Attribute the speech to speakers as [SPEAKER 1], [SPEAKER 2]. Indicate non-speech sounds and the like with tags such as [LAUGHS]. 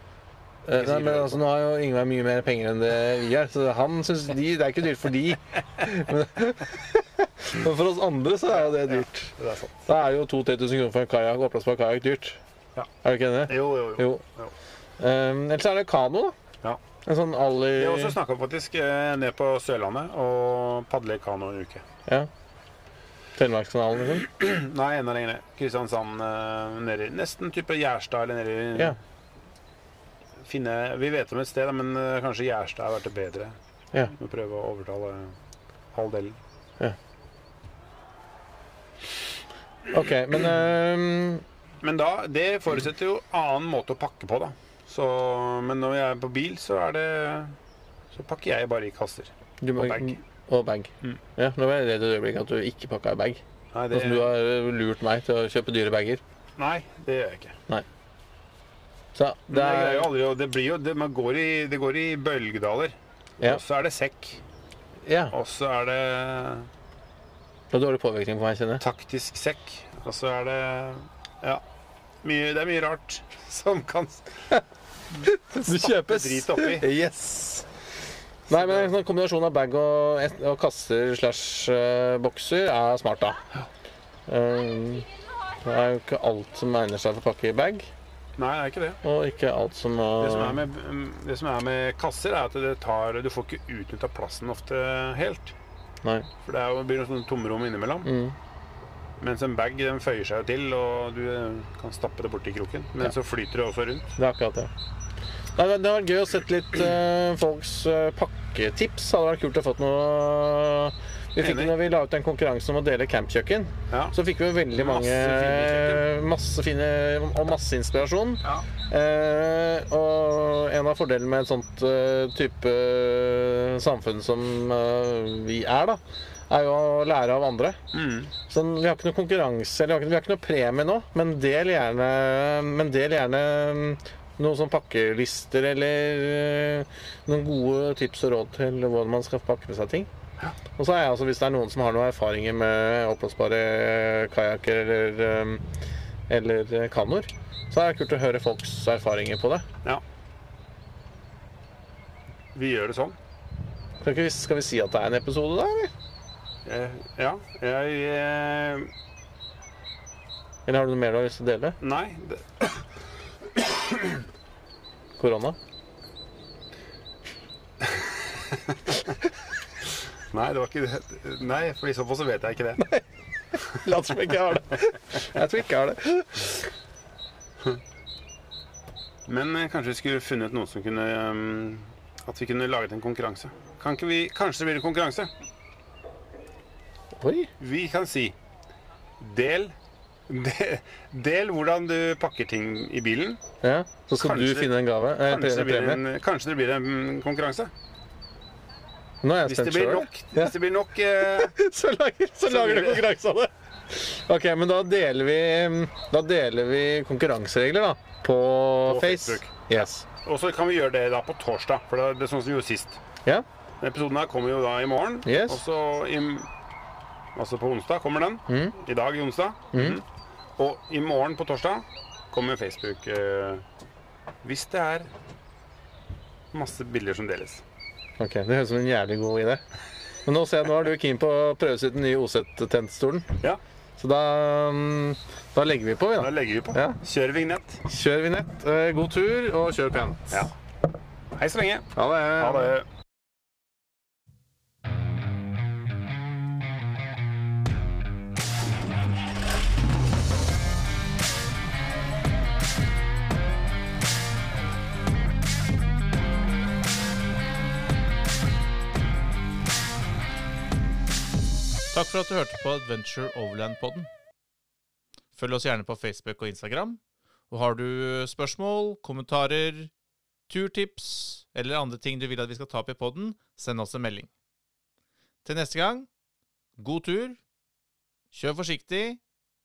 [SPEAKER 1] Eh,
[SPEAKER 2] Ikke
[SPEAKER 1] Nei,
[SPEAKER 2] sikkert
[SPEAKER 1] men
[SPEAKER 2] det.
[SPEAKER 1] altså, Nå har jo Ingvar mye mer penger enn det vi har, så han syns de Det er ikke dyrt for de.
[SPEAKER 2] [LAUGHS]
[SPEAKER 1] Men, men for oss andre så er jo det dyrt.
[SPEAKER 2] Det er sånn. sant.
[SPEAKER 1] Da er jo 2000-3000 kroner for en kajak, oppblåsbar kajakk dyrt.
[SPEAKER 2] Ja.
[SPEAKER 1] Er du ikke enig?
[SPEAKER 2] Jo, jo, jo.
[SPEAKER 1] Jo.
[SPEAKER 2] Jo.
[SPEAKER 1] Um, ellers er det kano, da.
[SPEAKER 2] Ja.
[SPEAKER 1] En sånn ali...
[SPEAKER 2] Vi har også snakka faktisk eh, ned på Sørlandet og padle kano en uke.
[SPEAKER 1] Ja. Telemarkskanalen, liksom.
[SPEAKER 2] Nei, enda lenger ned. Kristiansand eh, nedi nesten type Gjerstad eller nedi
[SPEAKER 1] Ja.
[SPEAKER 2] Finne Vi vet om et sted, da, men eh, kanskje Gjerstad har vært det bedre.
[SPEAKER 1] Ja.
[SPEAKER 2] Må prøve å overtale eh, halvdelen.
[SPEAKER 1] OK, men um,
[SPEAKER 2] Men da, det forutsetter jo annen måte å pakke på, da. Så, men når jeg er på bil, så er det Så pakker jeg bare i kasser.
[SPEAKER 1] du må-
[SPEAKER 2] Og bag.
[SPEAKER 1] Og bag.
[SPEAKER 2] Mm.
[SPEAKER 1] Ja, nå var jeg redd et øyeblikk at du ikke pakka i bag.
[SPEAKER 2] Nei,
[SPEAKER 1] Nå
[SPEAKER 2] det,
[SPEAKER 1] som du har eh, lurt meg til å kjøpe dyre bager.
[SPEAKER 2] nei, det gjør jeg ikke.
[SPEAKER 1] Så
[SPEAKER 2] Men
[SPEAKER 1] det
[SPEAKER 2] jeg greier
[SPEAKER 1] er
[SPEAKER 2] jo aldri, å- det blir jo, det, man går i, det går i bølgedaler.
[SPEAKER 1] Ja.
[SPEAKER 2] Og så er det sekk.
[SPEAKER 1] Ja.
[SPEAKER 2] Og så er det
[SPEAKER 1] Det var dårlig påvirkning på meg,
[SPEAKER 2] [LAUGHS]
[SPEAKER 1] kjenner jeg.
[SPEAKER 2] taktisk sekk. Og så er det Ja. Mye, det er mye rart [LAUGHS] som kan
[SPEAKER 1] Du kjøpes!
[SPEAKER 2] drit [LAUGHS] oppi.
[SPEAKER 1] Yes! Nei, men en sånn kombinasjon av bag og, et- og kasser slash eh, bokser er smart, da. Um, det er jo ikke alt som egner seg for å pakke i bag,
[SPEAKER 2] Nei, det er ikke det.
[SPEAKER 1] og ikke alt som
[SPEAKER 2] Det som,
[SPEAKER 1] uh,
[SPEAKER 2] er med, mm, det som er med kasser, er at det tar, du får ikke utnytta plassen ofte helt.
[SPEAKER 1] Nei.
[SPEAKER 2] For det er jo, blir noe sånn tomrom innimellom.
[SPEAKER 1] Mm.
[SPEAKER 2] Mens en bag den føyer seg jo til, og du eh, kan stappe det borti kroken. Men
[SPEAKER 1] Ja.
[SPEAKER 2] så flyter det også rundt.
[SPEAKER 1] Det er akkurat det. Nei, men Det hadde vært gøy å sett litt eh, folks eh, pakketips. Hadde vært kult å fått noe eh, Vi fikk
[SPEAKER 2] Enig.
[SPEAKER 1] når vi la ut en konkurranse om å dele campkjøkken,
[SPEAKER 2] Ja.
[SPEAKER 1] så fikk vi veldig mange eh,
[SPEAKER 2] Masse fine
[SPEAKER 1] Masse fine og masse inspirasjon.
[SPEAKER 2] Ja.
[SPEAKER 1] Eh, og en av fordelene med et sånt eh, type samfunn som eh, vi er, da, er jo å lære av andre.
[SPEAKER 2] Mm.
[SPEAKER 1] Sånn, vi har ikke noe konkurranse, eller vi har ikke, vi har ikke noe premie nå, men del gjerne, men del gjerne mm, noen sånn pakkelister eller eh, noen gode tips og råd til hvordan man skal pakke med seg ting. Og så er jeg altså, hvis det er noen som har noen erfaringer med oppblåsbare eh, kajakker eller, em, eller eh, kanoer, så er det kult å høre folks erfaringer på det.
[SPEAKER 2] Ja. Vi gjør det sånn.
[SPEAKER 1] Skal, ikke, vi- skal vi si at det er en episode da, eller?
[SPEAKER 2] Eh, ja. Jeg eh,
[SPEAKER 1] Eller har du noe mer du har lyst til å dele?
[SPEAKER 2] Nei. Det,
[SPEAKER 1] Korona? [LAUGHS]
[SPEAKER 2] nei, det var ikke det. Nei, for i så fall så vet jeg ikke det.
[SPEAKER 1] Lat som jeg ikke har det. Jeg tror ikke jeg har det.
[SPEAKER 2] [LAUGHS] Men eh, kanskje vi skulle funnet noen som kunne eh, At vi kunne laget en konkurranse. Kan ikke vi, kanskje det blir en konkurranse?
[SPEAKER 1] Oi.
[SPEAKER 2] Vi kan si Del de- Del hvordan du pakker ting i bilen.
[SPEAKER 1] Ja, så skal
[SPEAKER 2] Kanskje-
[SPEAKER 1] du finne en gave. Eh,
[SPEAKER 2] Kanskje det
[SPEAKER 1] pre-
[SPEAKER 2] blir
[SPEAKER 1] premie.
[SPEAKER 2] en, kanskje det blir en mm, konkurranse.
[SPEAKER 1] Nå er jeg
[SPEAKER 2] Hvis det
[SPEAKER 1] spent
[SPEAKER 2] blir
[SPEAKER 1] sjøl.
[SPEAKER 2] nok, hvis det blir nok eh,
[SPEAKER 1] [LAUGHS] Så lager, så lager
[SPEAKER 2] blir
[SPEAKER 1] du
[SPEAKER 2] det-
[SPEAKER 1] konkurranse av det. Ok, men da deler vi, da deler vi konkurranseregler da, på,
[SPEAKER 2] På
[SPEAKER 1] Face.
[SPEAKER 2] Facebook.
[SPEAKER 1] Yes.
[SPEAKER 2] Og så kan vi gjøre det da på torsdag, for det er- det er sånn som vi gjorde sist.
[SPEAKER 1] Ja,
[SPEAKER 2] Den episoden her kommer jo da i morgen.
[SPEAKER 1] Yes.
[SPEAKER 2] Og så i, altså på onsdag kommer den.
[SPEAKER 1] Mm.
[SPEAKER 2] I dag i onsdag. Mhm. Og i morgen på torsdag kommer Facebook eh, Hvis det er masse bilder som deles.
[SPEAKER 1] ok. Det høres ut som en jævlig god idé. Men nå ser jeg, nå er du keen på å prøves ut den nye OZ-tentstolen.
[SPEAKER 2] Ja,
[SPEAKER 1] Så da, mm, da legger vi på, vi
[SPEAKER 2] da
[SPEAKER 1] da.
[SPEAKER 2] legger vi på.
[SPEAKER 1] Ja.
[SPEAKER 2] Kjør vignett.
[SPEAKER 1] Kjør vignett. eh, God tur, og kjør pent.
[SPEAKER 2] Ja. Hei så lenge.
[SPEAKER 1] Ha det.
[SPEAKER 2] Ha det.
[SPEAKER 3] Takk for at du hørte på Adventure Overland-podden. Følg oss gjerne på Facebook og Instagram. Og har du spørsmål, kommentarer, turtips eller andre ting du vil at vi skal ta opp i podden, send oss en melding. Til neste gang, god tur, kjør forsiktig,